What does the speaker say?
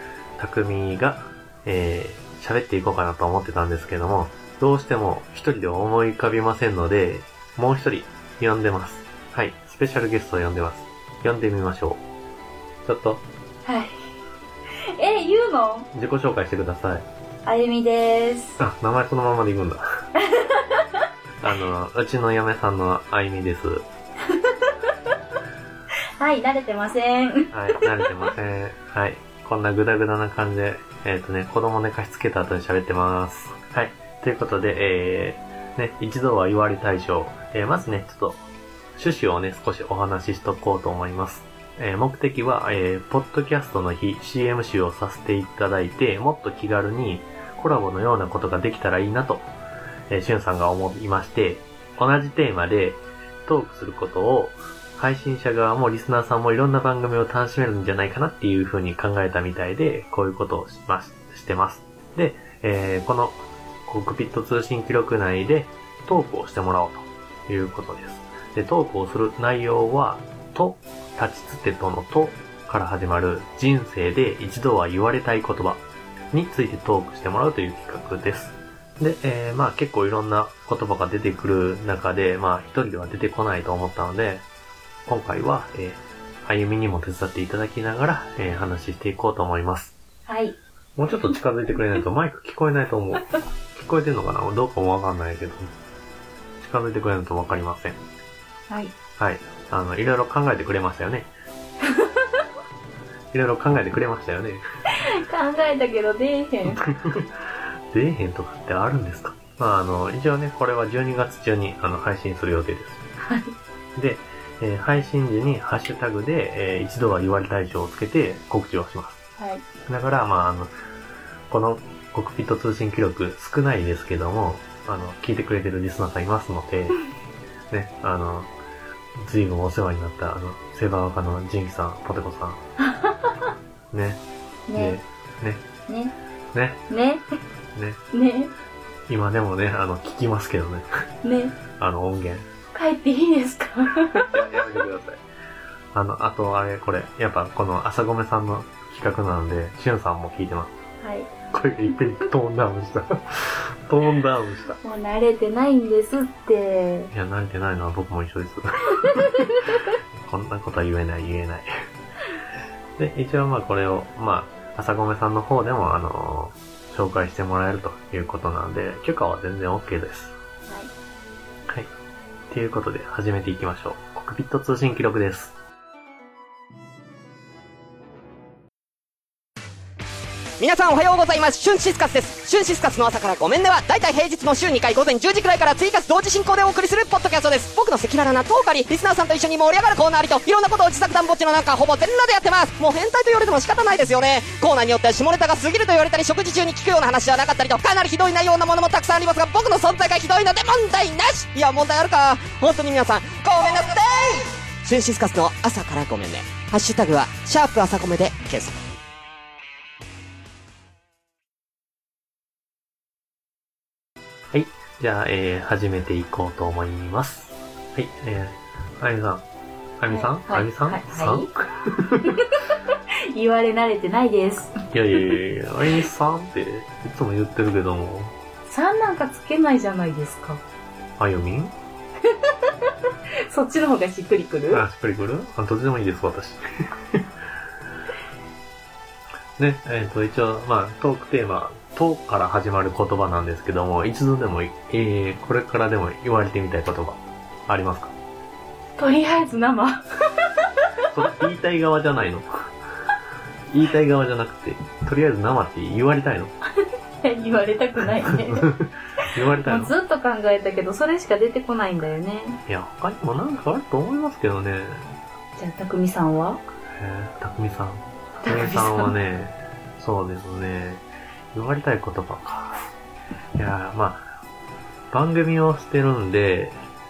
たくみが、えー喋っていこうかなと思ってたんですけども、どうしても一人で思い浮かびませんので、もう一人呼んでます。はい、スペシャルゲストを呼んでます。呼んでみましょう。ちょっと、はい。え、言うの自己紹介してください。あゆみです。あ、名前そのままでいくんだ。あの、うちの嫁さんのあゆみです。ははい、慣れてません。い、慣れてません。はい、こんなグダグダな感じで、えっ、とね、子供寝かしつけた後に喋ってます。はい、ということで、えー、ね、一度は言われ対象。えー、まずね、ちょっと、趣旨をね、少しお話ししとこうと思います。えー目的は、えーポッドキャストの日 CM 集をさせていただいて、もっと気軽にコラボのようなことができたらいいなと、えー、しゅんさんが思いまして、同じテーマでトークすることを、配信者側もリスナーさんもいろんな番組を楽しめるんじゃないかなっていう風に考えたみたいで、こういうことをしますしてます。で、えーこのコックピット通信記録内でトークをしてもらおうということです。で、トークをする内容は、と、立ちつてとのとから始まる人生で一度は言われたい言葉についてトークしてもらうという企画です。で、えーまあ結構いろんな言葉が出てくる中で、まあ一人では出てこないと思ったので、今回は、えー、歩みにも手伝っていただきながら、えー話していこうと思います。はい。もうちょっと近づいてくれないとマイク聞こえないと思う。聞こえてんのかなどうかもわかんないけど。近づいてくれないとわかりません。はい。はい。あの、いろいろ考えてくれましたよね。いろいろ考えてくれましたよね。考えたけど出えへん。出えへんとかってあるんですかまあ、あの、一応ね、これは12月中にあの配信する予定です。はい。で、えー配信時にハッシュタグで、えー一度は言われ大賞をつけて告知をします。はい。だから、まあ、あの、このコックピット通信記録少ないですけども、あの、聞いてくれてるリスナーさんいますので、ね、あの、ずいぶんお世話になった、あの、セーバーワカのジンキさん、ポテコさん。 ね、ね、で、ね、ね、ね、ね、ね、ね、今でもね、あの、聞きますけどね、 ね、あの音源。帰っていいですかやめてください。あの、あと、あれ、これ、やっぱこの朝米さんの企画なんで、しゅんさんも聞いてます。はい。声がいっぺんにトーンダウンした。トーンダウンした。もう慣れてないんですって。いや、慣れてないのは僕も一緒です。 こんなことは言えない、言えない。で、一応まあこれを、まあ、朝米さんの方でも、あのー紹介してもらえるということなんで、許可は全然 OK です。はい。ということで、始めていきましょう。コックピット通信記録です。皆さんおはようございます。春シスカスです。春シスカスの朝からごめんねは、だいたい平日の週2回午前10時くらいから追加同時進行でお送りするポッドキャストです。僕の赤裸々なトークあり、リスナーさんと一緒に盛り上がるコーナーありと、いろんなことを自作団ぼっちの中、ほぼ全裸でやってます。もう変態と言われても仕方ないですよね。コーナーによっては下ネタが過ぎると言われたり、食事中に聞くような話じゃなかったりと、かなりひどい内容なものもたくさんありますが、僕の存在がひどいので問題なしいや、問題あるか。本当に皆さん、ごめんなさい春シスカスの朝からごめんね。ハッシュタグは、シャープ朝コメで検索。じゃあ、えー、始めていこうと思います。はい、えー、あゆみさん。あゆみさん、あはいゆみさん、はいさん、はい言われ慣れてないです。いやいやいやいや、あゆみさんっていつも言ってるけども、さんなんかつけないじゃないですか。あゆみんそっちの方がしっくりくるあ、しっくりくるあどっちでもいいです、私。 ね、えっ、と、一応、まあ、トークテーマ、とから始まる言葉なんですけども、一度でもい、えー、これからでも言われてみたい言葉、ありますかとりあえず生。そう言いたい側じゃないの。 言いたい側じゃなくて、とりあえず生って言われたいの。 言われたくないね。も言われたいのう。ずっと考えたけど、それしか出てこないんだよね。いや、他にもなんかあると思いますけどね。じゃあ、たくみさんはえー、たくみさん。たくたくみみささんんはね、そうですね、言われたい言葉か。いやー、まあ、番組をしてるんで、